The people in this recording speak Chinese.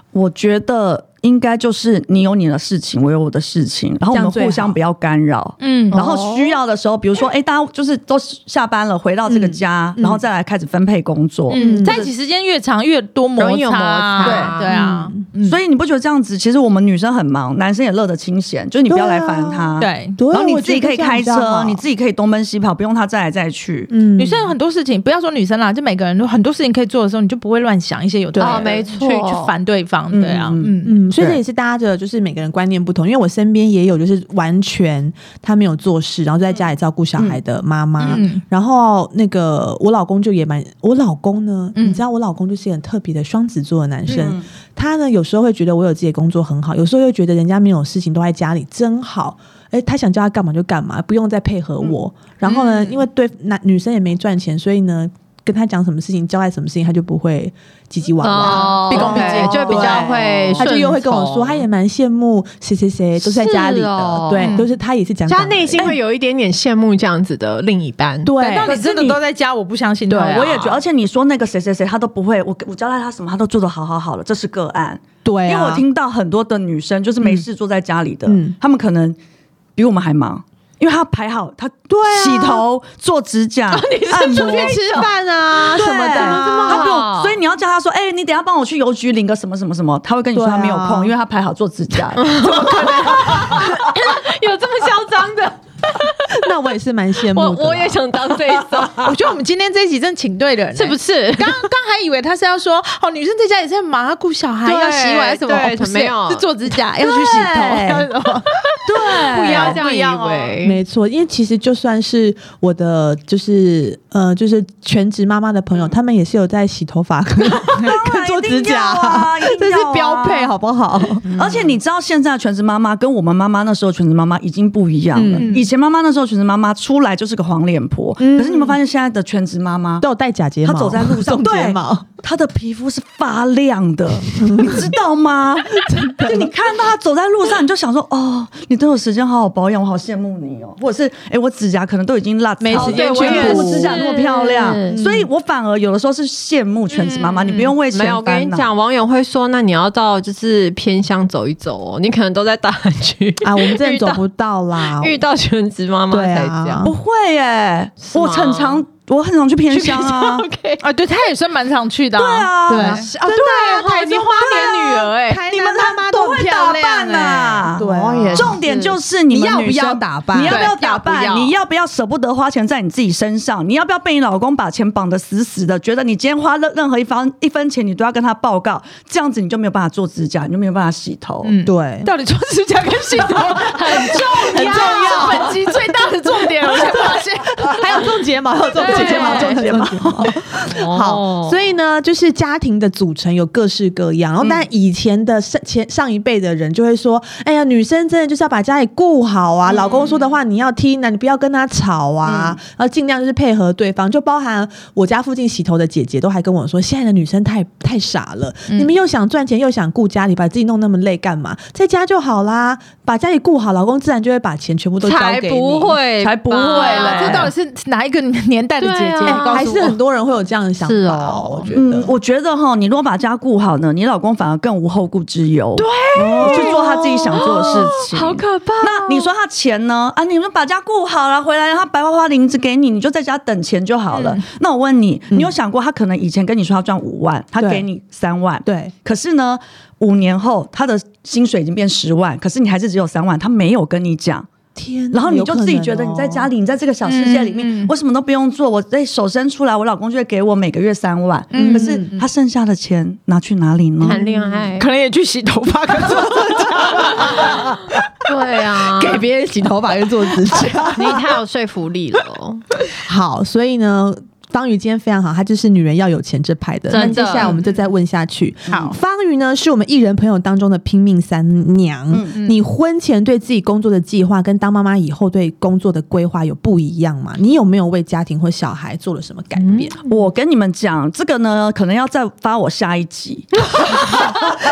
我觉得应该就是你有你的事情，我有我的事情，然后我这们样最好互相不要干扰。嗯然后需要的时候，比如说，哎，大家就是都下班了，回到这个家，哦嗯然后再来开始分配工作。嗯在一起时间越长越多摩容易有摩擦擦，对对啊，嗯所以你不觉得这样子，其实我们女生很忙，男生也乐得清闲，就是你不要来烦他。对。嗯对，啊然后你我自己觉得可以这样啊开比较好车，你自己可以东奔西跑，不用他载来载去。嗯女生有很多事情，不要说女生啦，就每个人都很多事情可以做的时候，你就不会乱想一些有的啊的没错去去烦对方，嗯对啊，嗯嗯，嗯，所以这对也是大家的，就是每个人观念不同。因为我身边也有，就是完全他没有做事，然后就在家里照顾小孩的妈妈。嗯然后那个我老公就也蛮，我老公呢，嗯你知道我老公就是一个很特别的双子座的男生，嗯他呢有时候会觉得我有自己的工作很好，有时候又觉得人家没有事情都在家里真好。哎，他想叫他干嘛就干嘛，不用再配合我。然后呢，嗯因为对男女生也没赚钱，所以呢，跟他讲什么事情，交代什么事情，他就不会唧唧哇哇。哦，毕恭毕敬就会比较会，他就又会跟我说，他也蛮羡慕谁谁谁都是在家里的，是哦对，嗯都是他也是讲就讲 他而已，内心会有一点点羡慕这样子的另一半。对等到可你是真的你都在家，我不相信他对啊我也觉得，而且你说那个谁谁谁，他都不会，我我交代他什么，他都做的好好好了，这是个案。对、啊，因为我听到很多的女生就是没事坐在家里的，嗯她们可能比我们还忙，因为她排好，她对、啊洗头、做 指甲、按摩。吃哦饭 啊对什么的啊，这么她好不用，所以你要叫她说，哎、你等一下帮我去邮局领个什么什么什么，她会跟你说对啊她没有空，因为她排好做指甲。有这么嚣张的， 那我也是蛮羡 我慕的啦，我也想当这 一种，我觉得我们今天这一集真请对人，是不是？是？刚刚还以为他是要说，哦，女生在家也在忙，要顾小孩，对要洗碗什么，对哦不是没有是做指甲，要去洗头，对要什么？对，不要这不样一样哦以为，没错，因为其实就算是我的，就是呃，就是全职妈妈的朋友，他们也是有在洗头发跟跟做指甲，啊，一定这要啊是标配，。好不 好？而且你知道，现在全职妈妈跟我们妈妈那时候全职妈妈已经不一样了。嗯以前妈妈那时候全职妈妈出来就是个黄脸婆，嗯可是你们发现现在的全职妈妈都有戴假睫毛，他走在路上 种睫毛，她的皮肤是发亮的，你知道吗？就你看到她走在路上，你就想说，哦，你都有时间好好保养，我好羡慕你哦。或者是，哎、我指甲可能都已经辣，没时间哦去对我也补我指甲那么漂亮，是所以我反而有的时候是羡慕全职妈妈，你不用为钱没有，我跟烦你恼。讲，网友会说，那你要到就是偏乡走一走哦，你可能都在大安区啊，我们真的 遇到走不到啦。遇到全职妈妈对才啊这样不。会耶、吗我很常我很常去偏乡啊， OK，啊，对，他也算蛮常去的，对啊对，啊，对啊，台中中花莲女儿哎，台你南们他妈都都会很打漂亮扮呐、对啊哦也是重点就是你们你要不女生要打扮你要不要对打扮？要不要你要不要舍不得花钱在你自己身上？你要不要被你老公把钱绑得死死的？觉得你今天花任任何一方一分钱，你都要跟他报告，这样子你就没有办法做指甲，你就没有办法洗头。嗯对，到底做指甲跟洗头很重要，很重要，本集最大的重点，我才发现。还有种睫毛，还有种对睫毛，种睫毛，种睫毛。哦好，所以呢，就是家庭的组成有各式各样。然后，但以前的上前上一辈的人就会说：“哎呀，女生真的就是要把家里顾好啊，老公说的话你要听啊，你不要跟他吵啊，然后尽量就是配合对方。”就包含我家附近洗头的姐姐都还跟我说：“现在的女生太太傻了，你们又想赚钱又想顾家里，把自己弄那么累干嘛？在家就好啦，把家里顾好，老公自然就会把钱全部都交才给你。”不会吧，才不会嘞这到底是哪一个个年代的姐姐，对啊你告哎还诉是很我。多人会有这样的想法、是哦哦，我觉嗯得，。我觉得哈，你如果把家顾好呢，你老公反而更无后顾之忧，对，去做他自己想做的事情，好可怕哦！那你说他钱呢？啊，你们把家顾好了，回来他白花花零子给你，你就在家等钱就好嗯了。那我问你，你有想过他可能以前跟你说他赚五万，他对给你三万，对，可是呢，五年后他的薪水已经变十万，可是你还是只有三万，他没有跟你讲，天哪，然后你就自己觉有可得能你哦在家里，你在这个小世界里嗯面嗯，我什么都不用做，我在手伸出来，我老公就会给我每个月三万，嗯可是他剩下的钱拿去哪里呢？谈恋 哦爱，可能也去洗头发跟做指对啊，给别人洗头发跟做指 甲，你太有说服力了。好，所以呢，方瑜今天非常好，她就是女人要有钱这派的。真那的接下来我们就再问下去。好方瑜呢是我们艺人朋友当中的拼命三娘。你婚前对自己工作的计划跟当妈妈以后对工作的规划有不一样吗？你有没有为家庭或小孩做了什么改变？我跟你们讲，这个呢，可能要再发我下一集。